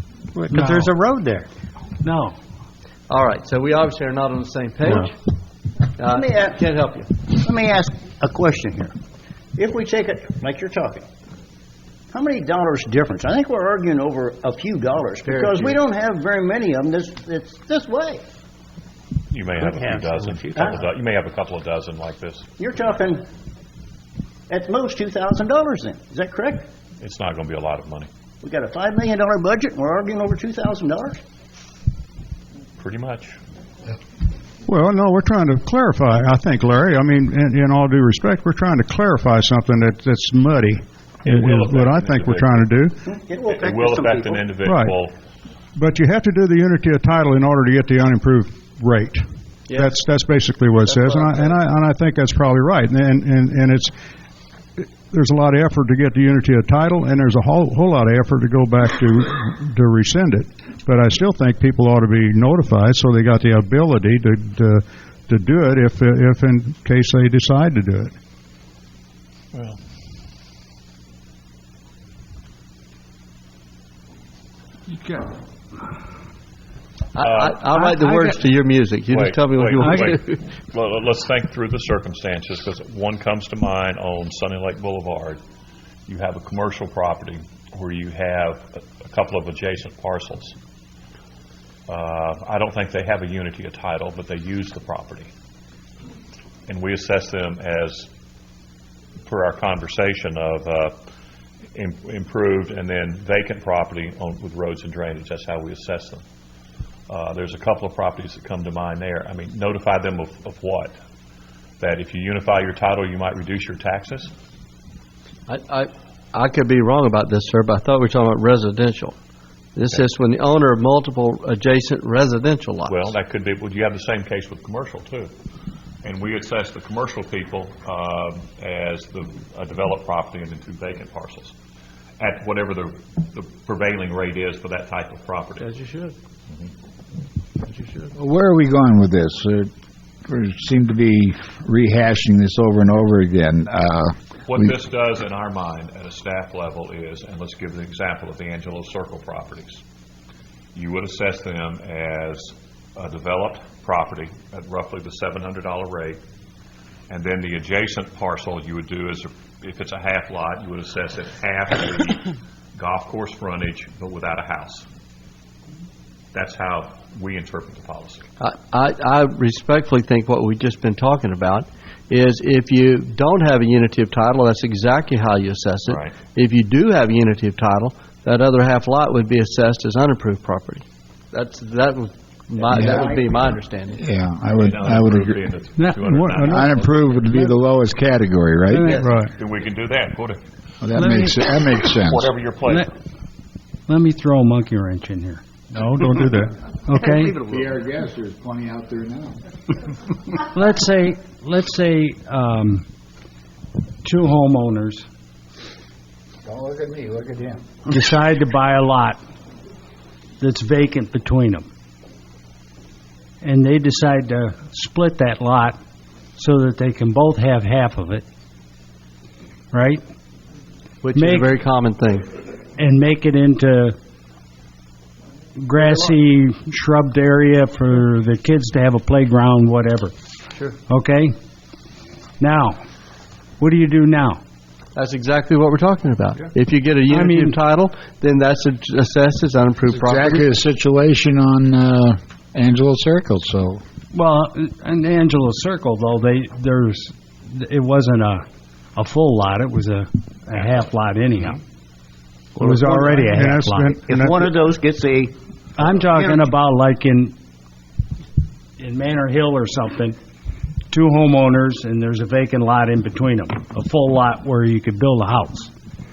Because there's a road there. No. All right, so we obviously are not on the same page. Uh, me ask- Can't help you. Let me ask a question here. If we take it, like you're talking, how many dollars difference? I think we're arguing over a few dollars Very because we few. don't have very many of them this, it's this way. You may have a few have some, dozen, couple do- you may have a couple of dozen like this. You're talking at most two thousand dollars then, is that correct? It's not going to be a lot of money, We got a five million dollar budget and we're arguing over two thousand dollars? pretty much. Well, no, we're trying to clarify, I think, Larry. I mean, in, in all due respect, we're trying to clarify something that, that's muddy, It is will what affect I an think we're trying to do. It will Hmm. It affect will some affect people. an individual. But you have to do the unity of title in order to get the unimproved rate. That's, that's basically what it says, and I, and I, and I think that's probably right. And, and, and it's, there's a lot of effort to get the unity of title, and there's a whole, whole lot of effort to go back to, to rescind it. But I still think people ought to be notified, so they got the ability to, to, to do it if, if in case they decide to do it. Well, You got- I- I- I'll write the I- I words got- to your music. You just Uh, Wait, tell me what wait, you want wait. to do. Well, let- let's think through the circumstances, because one comes to mind on Sunny Lake Boulevard. You have a commercial property where you have a- a couple of adjacent parcels. Uh, I don't think they have a unity of title, but they use the property. And we assess them as, per our conversation of uh, im- improved and then vacant property on- with roads and drainage. That's how we assess them. Uh, There's a couple of properties that come to mind there. I mean, notify them of, of what? That if you unify your title, you might reduce your taxes? I, I, I could be wrong about this, sir, but I thought we were talking about residential. This is when the owner of multiple adjacent residential lots. Well, that could be, well, you have the same case with commercial, too. And we assess the commercial people um, as the a developed property and the two vacant parcels at whatever the the prevailing rate is for that type of property. As you should. As you should. Where are we going with this? Uh, We seem to be rehashing this over and over again. Uh, What this does in our mind at a staff level is, and let's give the example of the Angelo Circle properties. You would assess them as a developed property at roughly the seven hundred dollar rate. And then the adjacent parcel you would do is, if it's a half lot, you would assess it half the golf course frontage, but without a house. That's how we interpret the policy. I, I I respectfully think what we've just been talking about is if you don't have a unity of title, that's exactly how you assess it. Right. If you do have a unity of title, that other half lot would be assessed as unapproved property. That's, that would, my, that would be my understanding. yeah, I would, Now, I would approved agree. being the Yeah, 290. what- Unapproved would be the lowest category, right? Right. Then we can do that, What- Well, That Let me- makes, that makes sense. whatever your pleasure. Let let me throw a monkey wrench in here, No, don't do that. okay? Be our guest, there's plenty out there now. Let's say, let's say, um, two homeowners Don't look at me, look at him. decide to buy a lot that's vacant between them. And they decide to split that lot so that they can both have half of it, right? Which is a Make- very common thing. And make it into grassy shrubbed area for the kids to have a playground, whatever. Sure. Okay? Now, what do you do now? That's exactly what we're talking about. If you get a unity mean- of title, then that's a- assessed as unapproved property. Exactly the situation on uh, Angelo Circle, so. Well, in Angelo Circle, though, they, there's, it wasn't a, a full lot, it was a, a half lot anyhow. It was already a And half that's- lot. and- If and that- one of those gets a, I'm talking about like in, in Manor Hill or something, two homeowners, and there's a vacant lot in between them, a full lot where you could build a house.